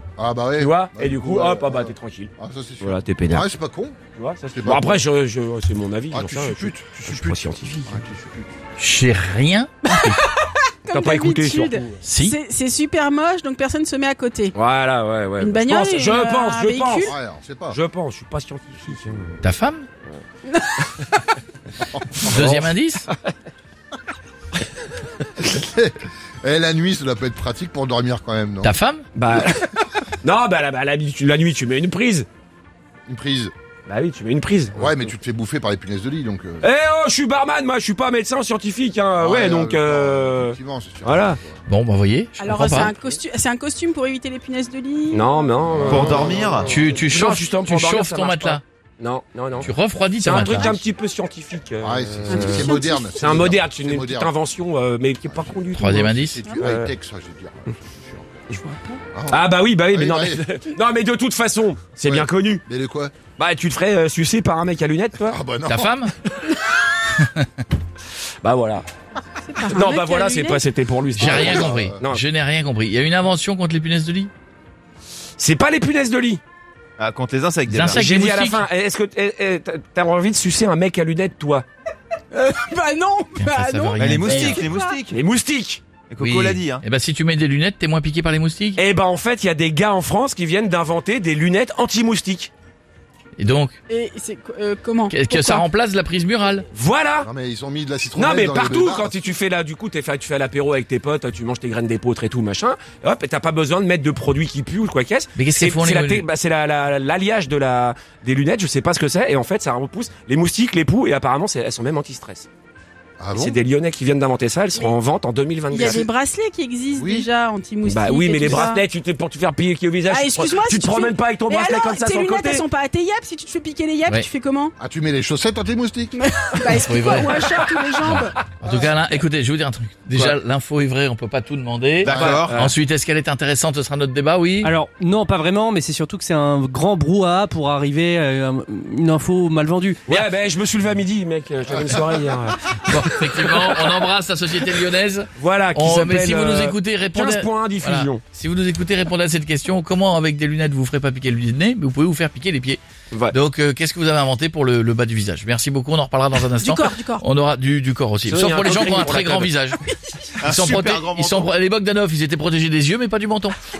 Ah bah ouais. Tu vois Bah, Et du coup, hop, euh, ah bah, t'es tranquille. Ah ça c'est sûr. Voilà, t'es pédale. Ah c'est pas con. Tu vois, ça c'est c'est bon. pas- Après, je, je- c'est mon avis. Ah j'en tu sais rien, supputes, tu je suis pas supputes. scientifique. Ah tu supputes. J'ai rien. T'as pas écouté, d'habitude. surtout. Si. C'est- C'est super moche, donc personne se met à côté. Voilà, ouais, ouais. Une Je bagnole pense, et Je un pense, je véhicule pense. Ouais, alors, c'est pas. Je pense, je suis pas scientifique. hein. Ta femme Deuxième indice Eh la nuit, cela peut être pratique pour dormir quand même, non Ta femme Bah. non, bah, la, bah, la, nuit, tu- la nuit, tu mets une prise. Une prise. Bah oui, tu mets une prise. Ouais, mais tu te fais bouffer par les punaises de lit donc. euh, Eh oh, je suis barman, moi, je suis pas médecin scientifique, hein. ouais, là, donc, bah, euh... effectivement, c'est sûr. voilà. Bon, bah voyez, je Alors comprends c'est pas. un costume, c'est un costume pour éviter les punaises de lit. Non, non. euh, Pour Ah, dormir Tu, tu Non, chauffes, justement, tu pour dormir, chauffes ça ton marche matelas, Non, non, non. tu refroidis C'est ton un truc matelas. un petit peu scientifique. euh, Ah, Ouais, c'est, euh, c'est- c'est moderne. c'est un moderne, c'est une C'est petite moderne. invention, euh, mais qui est pas con du tout. Troisième indice. C'est du Ouais. high-tech, ça, je veux dire. Euh. C'est sûr. Ah bah oui, bah oui, mais Oui, non, bah mais, non, mais de toute façon, c'est Ouais. bien connu. Mais de quoi Bah tu te ferais euh, sucer par un mec à lunettes, toi Ah bah non. Ta femme Bah voilà. Par un Non, bah mec qui a voilà, des c'est lunettes. pas, c'était pour lui. J'ai Ah, rien non. compris. Non. Je n'ai rien compris. Il y a une invention contre les punaises de lit C'est pas les punaises de lit. Ah, contre les insectes. Les déjà. insectes. Avec J'ai des dit à la fin. moustiques. Est-ce que eh, eh, t'as- t'as envie de sucer un mec à lunettes, toi Bah non, Enfin, bah Eh, ça veut non. rien Bah, les dire. moustiques, les C'est quoi moustiques. Les moustiques. Et Coco Oui. l'a dit, hein. Eh ben si tu mets des lunettes, t'es moins piqué par les moustiques. Eh ben en fait, il y a des gars en France qui viennent d'inventer des lunettes anti-moustiques. Et donc, Et c'est euh, comment que, que Pourquoi ça remplace la prise murale. Voilà. Non mais ils ont mis de la citronnelle. Non mais dans les partout bars. quand tu tu fais là du coup t'es fait- tu fais l'apéro avec tes potes tu manges tes graines d'épeautre et tout machin et hop et t'as pas besoin de mettre de produits qui puent ou quoi qu'est-ce Mais qu'est-ce c'est qu'ils font c'est les la moustiques té- bah, c'est la- la- l'alliage de la des lunettes je sais pas ce que c'est et en fait ça repousse les moustiques les poux et apparemment c'est- elles sont même anti-stress Ah bon c'est des lyonnais qui viennent d'inventer ça elles seront en vente en Il y a 2024 des bracelets qui existent Oui. déjà anti-moustiques. bah oui et mais les tout ça. bracelets tu t'es pour te faire piller qui au visage Ah, tu te pro- excuse-moi, tu si te tu promènes fais- pas avec ton Mais bracelet alors, comme ça tes sur le lunettes, côté elles sont pas à tes yaps. Si tu te fais piquer les yaps, Ouais. tu fais comment Ah tu mets les chaussettes à tes moustiques. Bah explique-moi, vrai. ou un short ou les jambes. En Ah, tout cas, là, écoutez, je vais vous dire un truc. Déjà, l'info est vraie, on peut pas tout demander. D'accord. Ouais. Ensuite, est-ce qu'elle est intéressante Ce sera notre débat, oui. Alors non, pas vraiment, mais c'est surtout que c'est un grand brouhaha pour arriver à une info mal vendue. ouais ben je me suis levé à midi mec j'avais une soirée hein. hier Bon, effectivement, on embrasse la société lyonnaise. voilà qui On- s'appelle Oh, mais si vous nous euh, écoutez, répondez. 15 à- points Voilà. diffusion Si vous nous écoutez, répondez à cette question. Comment, avec des lunettes, vous ferez pas piquer le nez, mais vous pouvez vous faire piquer les pieds. Ouais. Donc, euh, qu'est-ce que vous avez inventé pour le, le bas du visage Merci beaucoup. On en reparlera dans un Du instant. corps, du corps. On aura du, du corps aussi. Ça, Sauf il y a pour un les gens qui ont un coquelicot pour très la grand table. visage. Ils Un sont super proté- grand ils sont menton. pro- à l'époque d'Anoff, ils étaient protégés des yeux, mais pas du menton.